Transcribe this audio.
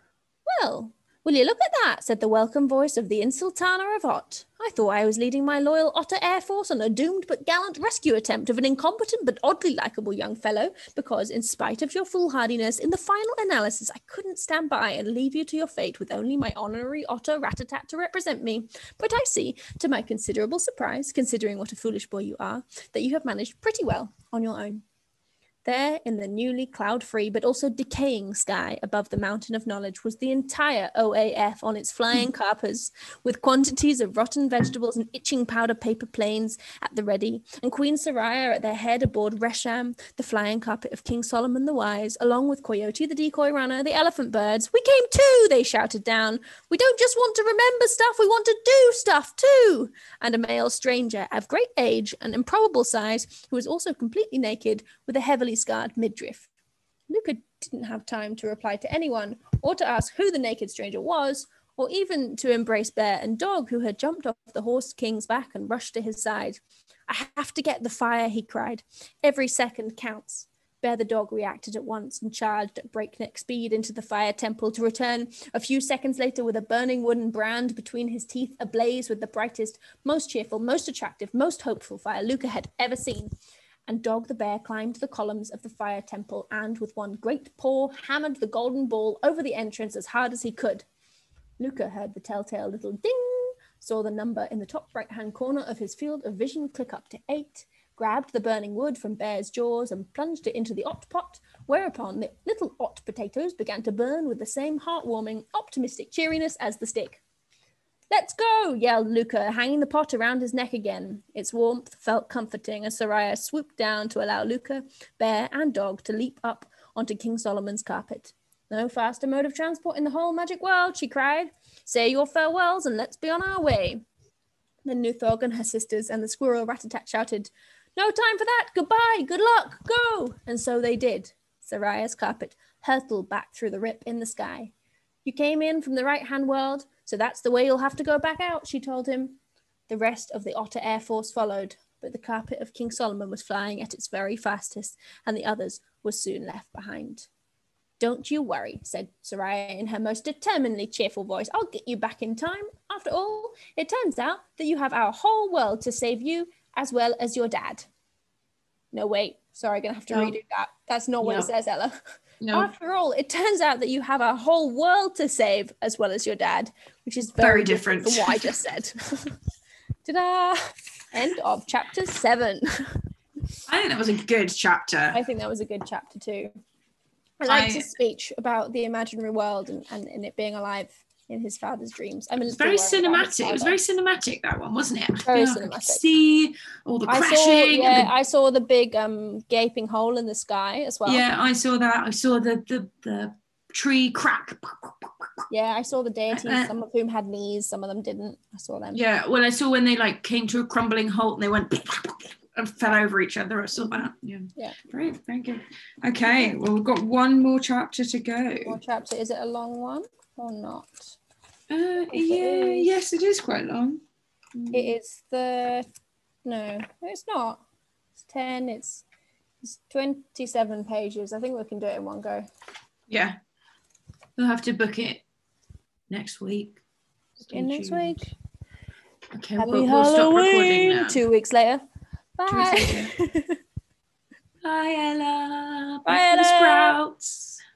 Well, Will you look at that? said the welcome voice of the Insultana of Ott. I thought I was leading my loyal Otter Air Force on a doomed but gallant rescue attempt of an incompetent but oddly likable young fellow, because, in spite of your foolhardiness, in the final analysis, I couldn't stand by and leave you to your fate with only my honorary Otter Ratatat to represent me. But I see, to my considerable surprise, considering what a foolish boy you are, that you have managed pretty well on your own. There, in the newly cloud free but also decaying sky above the mountain of knowledge, was the entire OAF on its flying carpers, with quantities of rotten vegetables and itching powder paper planes at the ready, and Queen Soraya at their head aboard Resham, the flying carpet of King Solomon the Wise, along with Coyote the decoy runner, the elephant birds. We came too, they shouted down. We don't just want to remember stuff, we want to do stuff too. And a male stranger of great age and improbable size, who was also completely naked, with a heavily scarred midriff. Luka didn't have time to reply to anyone, or to ask who the naked stranger was, or even to embrace Bear and Dog, who had jumped off the horse king's back and rushed to his side. I have to get the fire, he cried. Every second counts. Bear the dog reacted at once and charged at breakneck speed into the fire temple to return a few seconds later with a burning wooden brand between his teeth, ablaze with the brightest, most cheerful, most attractive, most hopeful fire Luka had ever seen and Dog the bear climbed the columns of the fire temple and, with one great paw, hammered the golden ball over the entrance as hard as he could. Luka heard the telltale little ding, saw the number in the top right hand corner of his field of vision click up to eight, grabbed the burning wood from Bear's jaws and plunged it into the ot pot, whereupon the little ot potatoes began to burn with the same heartwarming, optimistic cheeriness as the stick. Let's go, yelled Luka, hanging the pot around his neck again. Its warmth felt comforting as Soraya swooped down to allow Luka, bear, and dog to leap up onto King Solomon's carpet. No faster mode of transport in the whole magic world, she cried. Say your farewells and let's be on our way. Then Nuthog and her sisters and the squirrel Ratatat shouted, No time for that! Goodbye! Good luck! Go! And so they did. Soraya's carpet hurtled back through the rip in the sky. You came in from the right hand world, so that's the way you'll have to go back out, she told him. The rest of the Otter Air Force followed, but the carpet of King Solomon was flying at its very fastest, and the others were soon left behind. Don't you worry, said Soraya in her most determinedly cheerful voice. I'll get you back in time. After all, it turns out that you have our whole world to save you as well as your dad. No, wait. Sorry, I'm going to have to No. redo that. That's not what No. it says, Ella. No, After all, it turns out that you have a whole world to save as well as your dad, which is very, Very different. different. from what I just said. Ta-da! End of chapter seven. I think that was a good chapter. I think that was a good chapter too. I liked I- his speech about the imaginary world and, and, and it being alive in his father's dreams. I mean, It's very cinematic. It was very cinematic that one, wasn't it? I Very I could cinematic. see all the I crashing. saw, yeah, the- I saw the big um, gaping hole in the sky as well. yeah, I saw that. I saw the the, the tree crack. Yeah, I saw the deities, Uh, some of whom had knees, some of them didn't. I saw them. Yeah, well, I saw when they like came to a crumbling halt and they went. uh, fell over each other or something. Yeah. Yeah. Very, Thank you. Okay. Well, we've got one more chapter to go. More chapter. Is it a long one or not? Uh, If it yeah. Yes, it is quite long. It is the no, it's not. It's ten. It's it's twenty-seven pages. I think we can do it in one go. Yeah. We'll have to book it next week. Stay In next tuned. week. Okay, Happy we'll, we'll stop recording now. Two weeks later. weeks Bye. Bye, Ella. Bye, the Ella. Sprouts.